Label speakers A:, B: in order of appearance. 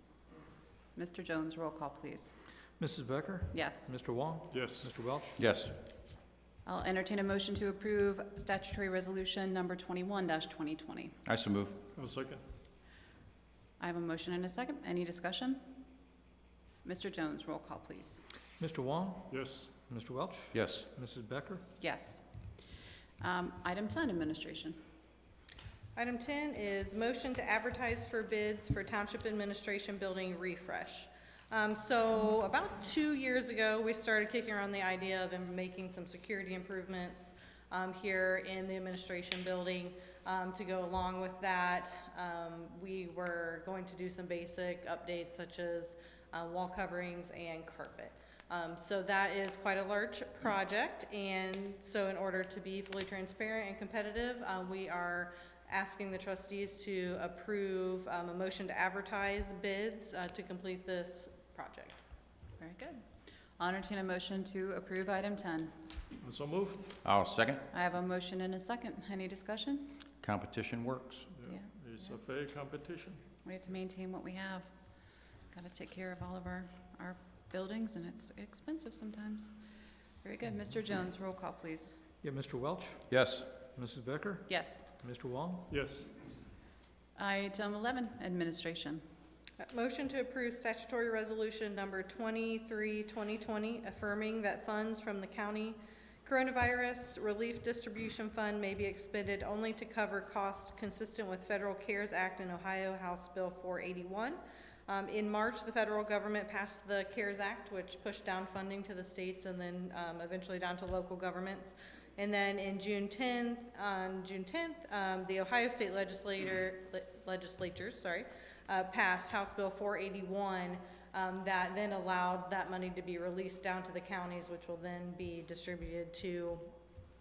A: Mr. Jones, roll call, please.
B: Mrs. Becker?
A: Yes.
B: Mr. Wong?
C: Yes.
B: Mr. Welch?
D: Yes.
A: I'll entertain a motion to approve statutory resolution number twenty-one twenty twenty.
D: I so move.
C: I'll second.
A: I have a motion and a second. Any discussion? Mr. Jones, roll call, please.
B: Mr. Wong?
C: Yes.
B: Mr. Welch?
D: Yes.
B: Mrs. Becker?
A: Yes. Um, item ten, administration.
E: Item 10 is motion to advertise for bids for Township Administration Building refresh. Um, So about two years ago, we started kicking around the idea of um, making some security improvements um, here in the administration building. Um, To go along with that, um, we were going to do some basic updates such as uh, wall coverings and carpet. Um, so that is quite a large project, and so in order to be fully transparent and competitive, uh, we are asking the trustees to approve, um, a motion to advertise bids, uh, to complete this project.
A: Very good. I'll entertain a motion to approve item ten.
C: And so move.
D: I'll second.
A: I have a motion and a second. Any discussion?
D: Competition works.
A: Yeah.
C: It's a fair competition.
A: We have to maintain what we have. Got to take care of all of our, our buildings, and it's expensive sometimes. Very good. Mr. Jones, roll call, please.
B: Yeah, Mr. Welch?
D: Yes.
B: Mrs. Becker?
A: Yes.
B: Mr. Wong?
C: Yes.
A: Item eleven, administration.
E: Uh, Motion to approve statutory resolution number 23-2020, affirming that funds from the county coronavirus relief distribution fund may be expended only to cover costs consistent with federal CARES Act and Ohio House Bill four eighty-one. Um, in March, the federal government passed the CARES Act, which pushed down funding to the states and then, um, eventually down to local governments. And then in June tenth, on June tenth, um, the Ohio State legislator, le- legislatures, sorry, uh, passed House Bill 481 um, that then allowed that money to be released down to the counties, which will then be distributed to,